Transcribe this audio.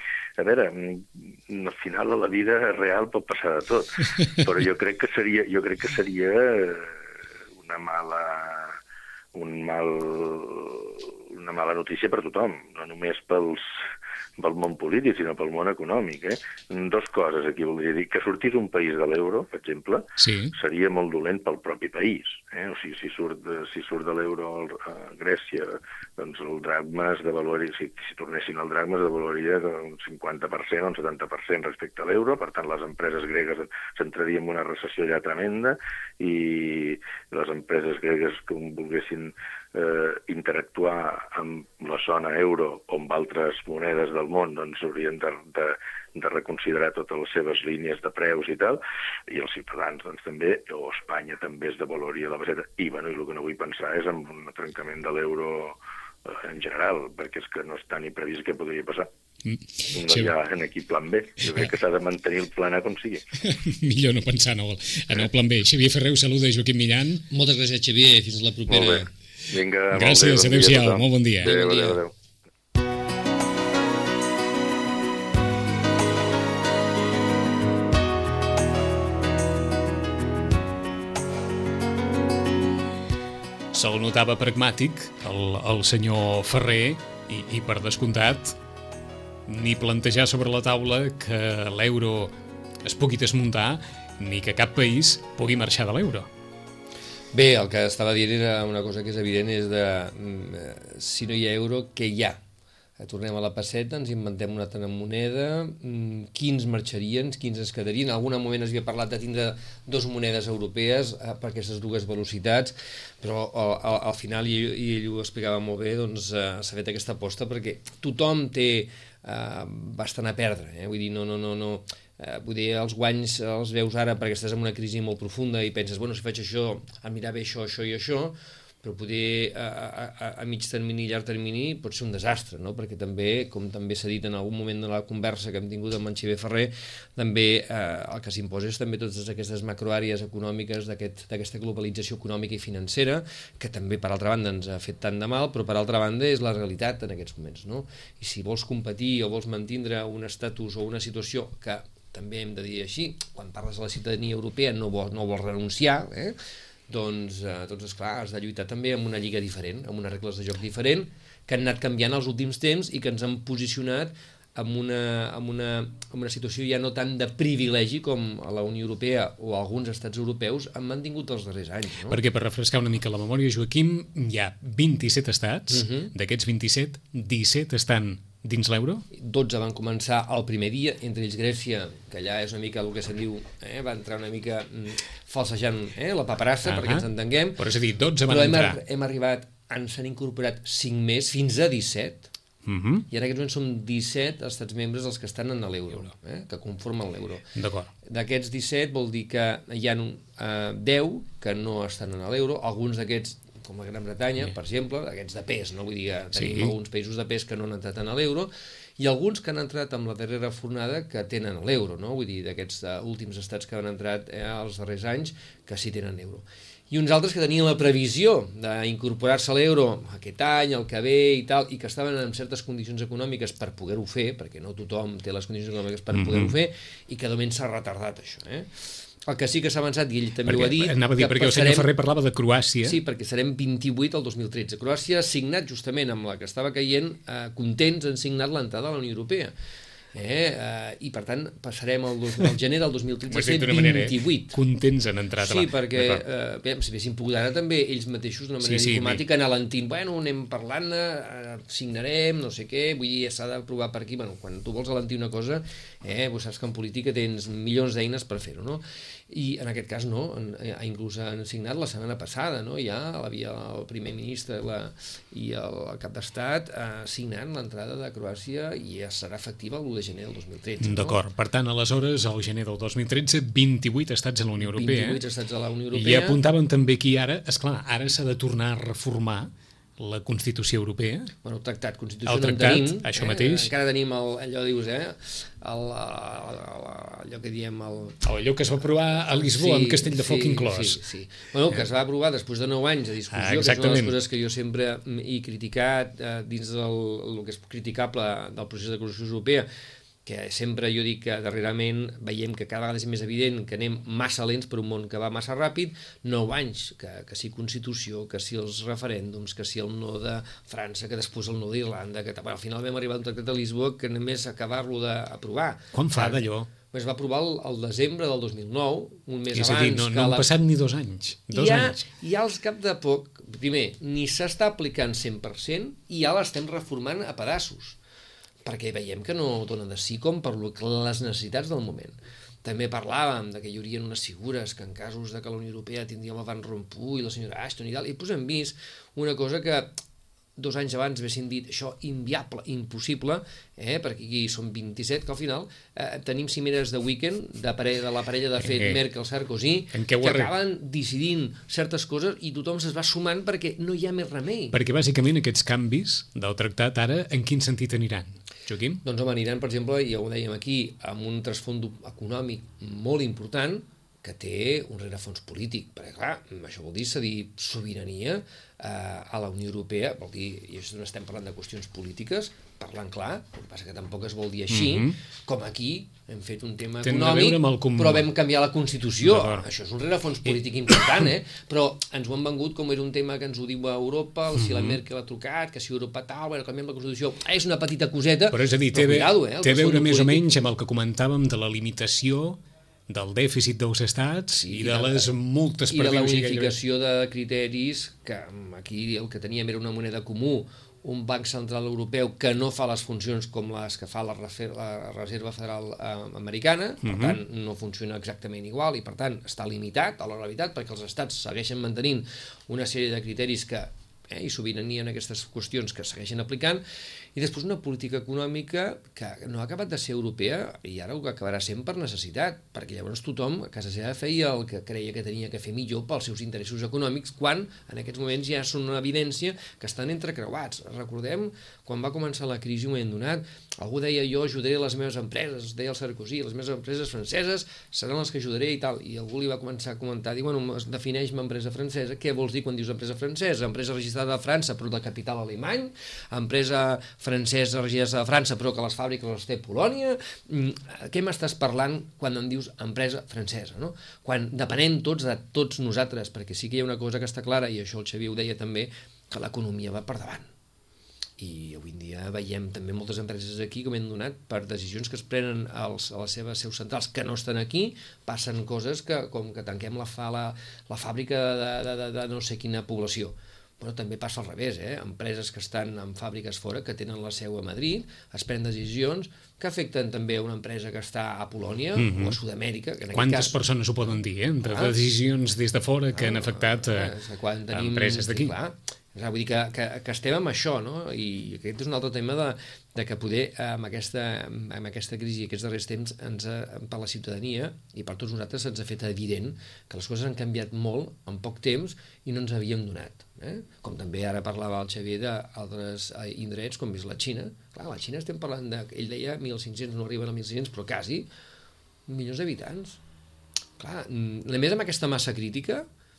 a veure, al final a la vida real pot passar de tot, però jo crec que seria, jo crec que seria una mala un mal, una mala notícia per tothom, no només pels, pel món polític, sinó pel món econòmic. Eh? Dos coses aquí voldria dir. Que sortís un país de l'euro, per exemple, sí. seria molt dolent pel propi país. Eh? O sigui, si surt, de, si surt de l'euro a Grècia, doncs el dracma es devaluaria, si, si tornessin al dracma es devaluaria un 50% o un 70% respecte a l'euro, per tant les empreses gregues s'entrarien en una recessió ja tremenda i les empreses gregues que volguessin eh, interactuar amb la zona euro o amb altres monedes del món, doncs haurien de, de, de reconsiderar totes les seves línies de preus i tal, i els ciutadans doncs, també, o Espanya també es devaluaria la baseta. I, bueno, i el que no vull pensar és en un trencament de l'euro eh, en general, perquè és que no està ni previst què podria passar. Mm. No hi ha en aquí plan B. Jo crec que s'ha de mantenir el plan A com sigui. Millor no pensar en el, en el plan B. Xavier Ferreu, saluda Joaquim Millan. Moltes gràcies, Xavier. Fins la propera. Vinga, Gràcies, adéu-siau, molt bon dia. Adéu, adéu, adéu. Se'l notava pragmàtic, el, el senyor Ferrer, i, i per descomptat, ni plantejar sobre la taula que l'euro es pugui desmuntar, ni que cap país pugui marxar de l'euro. Bé, el que estava dient era una cosa que és evident, és de mm, eh, si no hi ha euro, què hi ha? Eh, tornem a la passeta, ens inventem una altra moneda, mm, quins marxarien, quins es quedarien. En algun moment es havia parlat de tindre dos monedes europees eh, per aquestes dues velocitats, però al, al, al final, i, i ell ho explicava molt bé, doncs s'ha fet aquesta aposta perquè tothom té eh, bastant a perdre. Eh? Vull dir, no, no, no, no, eh, dir, els guanys els veus ara perquè estàs en una crisi molt profunda i penses, bueno, si faig això, em mirarà bé això, això i això, però poder a, a, a mig termini i llarg termini pot ser un desastre, no? perquè també, com també s'ha dit en algun moment de la conversa que hem tingut amb en Xavier Ferrer, també eh, el que s'imposa és també totes aquestes macroàrees econòmiques d'aquesta aquest, globalització econòmica i financera, que també per altra banda ens ha fet tant de mal, però per altra banda és la realitat en aquests moments. No? I si vols competir o vols mantindre un estatus o una situació que també hem de dir així, quan parles de la ciutadania europea no vol, no vols renunciar, eh? doncs, eh, doncs esclar, has de lluitar també amb una lliga diferent, amb unes regles de joc diferent, que han anat canviant els últims temps i que ens han posicionat en una, en una, en una situació ja no tant de privilegi com a la Unió Europea o alguns estats europeus han mantingut els darrers anys. No? Perquè per refrescar una mica la memòria, Joaquim, hi ha 27 estats, uh -huh. d'aquests 27, 17 estan dins l'euro? 12 van començar el primer dia, entre ells Grècia, que allà és una mica el que se'n diu, eh, va entrar una mica mm, falsejant eh, la paperassa, uh -huh. perquè ens entenguem. Però és a dir, 12 van Però hem, entrar. hem arribat, s'han incorporat 5 més, fins a 17, Uh -huh. I en aquests moments són 17 estats membres els que estan en l'euro, eh, que conformen l'euro. D'acord. D'aquests 17 vol dir que hi ha eh, 10 que no estan en l'euro, alguns d'aquests com la Gran Bretanya, sí. per exemple, aquests de pes, no? vull dir tenim sí. alguns països de pes que no han entrat en l'euro, i alguns que han entrat amb la darrera fornada que tenen l'euro, no? vull dir, d'aquests uh, últims estats que han entrat eh, els darrers anys que sí tenen euro. I uns altres que tenien la previsió d'incorporar-se a l'euro aquest any, el que ve i tal, i que estaven en certes condicions econòmiques per poder-ho fer, perquè no tothom té les condicions econòmiques per mm -hmm. poder-ho fer, i que de moment s'ha retardat això. Eh? El que sí que s'ha avançat, i ell també perquè, ho ha dit... Anava a dir, perquè passarem, el senyor Ferrer parlava de Croàcia. Sí, perquè serem 28 al 2013. Croàcia ha signat justament amb la que estava caient, eh, contents, han signat l'entrada a la Unió Europea. Eh, eh, I per tant passarem al, el gener del 2013 a ser 28. Manera, eh? Contents en entrar Sí, perquè eh, si haguessin pogut ara també ells mateixos d'una manera sí, sí, diplomàtica anar alentint, bueno, anem parlant, eh, signarem, no sé què, vull dir, s'ha d'aprovar per aquí, bueno, quan tu vols alentir una cosa, eh, doncs saps que en política tens milions d'eines per fer-ho, no? I en aquest cas no, en, eh, inclús han signat la setmana passada, no? ja havia el primer ministre la, i el, cap d'estat eh, signant l'entrada de Croàcia i ja serà efectiva l'1 de gener del 2013. D'acord, no? per tant, aleshores, al gener del 2013, 28 estats a la Unió Europea. 28 estats a la Unió Europea. I apuntàvem també aquí ara, és clar, ara s'ha de tornar a reformar la Constitució Europea. Bueno, el tractat Constitució el tractat, no tenim. Això eh? mateix. Encara tenim el, allò, dius, eh? El, el, el, allò que diem... El... Allò que es va aprovar a Lisboa sí, amb Castell de Foc sí, inclòs. Sí, sí. Bueno, que es va aprovar després de 9 anys de discussió, ah, que és una de les coses que jo sempre he criticat eh, dins del el que és criticable del procés de Constitució Europea, que sempre jo dic que darrerament veiem que cada vegada és més evident que anem massa lents per un món que va massa ràpid, 9 anys, que, que si Constitució, que si els referèndums, que si el no de França, que després el no d'Irlanda, que bueno, al final vam arribar a un tractat de Lisboa que només acabar-lo d'aprovar. Quan fa d'allò? Es va aprovar el, el desembre del 2009, un mes és abans. És a dir, no, no han la... passat ni dos anys. Dos I ja, anys. I ja als cap de poc, primer, ni s'està aplicant 100% i ja l'estem reformant a pedaços perquè veiem que no dona de sí com per les necessitats del moment. També parlàvem de que hi haurien unes figures que en casos de que la Unió Europea tindríem el Van Rompuy i la senyora Ashton i tal, i doncs hem vist una cosa que dos anys abans haguessin dit això inviable, impossible, eh, perquè aquí són 27, que al final eh, tenim cimeres de weekend de, pare, de la parella de fet eh, Merkel-Sarkozy, que acaben decidint certes coses i tothom es va sumant perquè no hi ha més remei. Perquè bàsicament aquests canvis del tractat ara en quin sentit aniran? Joaquim? Doncs home, aniran, per exemple, ja ho dèiem aquí, amb un trasfond econòmic molt important que té un rerefons polític, perquè clar, això vol dir cedir sobirania eh, a la Unió Europea, vol dir, i això no estem parlant de qüestions polítiques, parlant clar, el que passa que tampoc es vol dir així, mm -hmm. com aquí hem fet un tema Tenen econòmic, com... però vam canviar la Constitució. Això és un rerefons polític important, eh? Però ens ho han vengut com era un tema que ens ho diu a Europa, mm -hmm. si la mhm. Merkel ha trucat, que si Europa tal, bueno, canviem la Constitució. És una petita coseta, però és a dir, té, cuidado, eh? té a veure més polític... o menys amb el que comentàvem de la limitació del dèficit dels estats sí, i de les multes per I de la unificació de criteris, que aquí el que teníem era una moneda comú, un banc central europeu que no fa les funcions com les que fa la, la Reserva Federal eh, Americana, per uh mhm. -huh. tant no funciona exactament igual i per tant està limitat a la realitat perquè els estats segueixen mantenint una sèrie de criteris que eh? i sobirania en aquestes qüestions que segueixen aplicant, i després una política econòmica que no ha acabat de ser europea i ara ho acabarà sent per necessitat, perquè llavors tothom a casa seva feia el que creia que tenia que fer millor pels seus interessos econòmics, quan en aquests moments ja són una evidència que estan entrecreuats. Recordem quan va començar la crisi un moment donat, algú deia jo ajudaré les meves empreses, deia el Sarkozy, les meves empreses franceses seran les que ajudaré i tal, i algú li va començar a comentar, diu, bueno, defineix-me empresa francesa, què vols dir quan dius empresa francesa? Empresa registrada a França però de capital alemany, empresa francès regidors de França, però que les fàbriques les té Polònia. Mm, què m'estàs parlant quan em dius empresa francesa? No? Quan depenem tots de tots nosaltres, perquè sí que hi ha una cosa que està clara, i això el Xavier ho deia també, que l'economia va per davant. I avui en dia veiem també moltes empreses aquí com hem donat per decisions que es prenen als, a les seves seus centrals que no estan aquí, passen coses que com que tanquem la, fa, la, la fàbrica de, de, de, de no sé quina població però també passa al revés, eh? empreses que estan en fàbriques fora, que tenen la seu a Madrid, es prenen decisions que afecten també una empresa que està a Polònia mm -hmm. o a Sud-amèrica. Que en Quantes cas... persones ho poden dir, eh? entre ah. decisions des de fora que ah, han afectat eh, quan tenim, empreses d'aquí? Vull dir que, que, que estem amb això, no? i aquest és un altre tema de, de que poder amb aquesta, amb aquesta crisi aquests darrers temps ens ha, per la ciutadania i per tots nosaltres ens ha fet evident que les coses han canviat molt en poc temps i no ens havíem donat Eh? Com també ara parlava el Xavier d'altres eh, indrets, com és la Xina. Clar, la Xina estem parlant de... Ell deia 1.500, no arriben a 1.500, però quasi milions d'habitants. Clar, mm, a més amb aquesta massa crítica,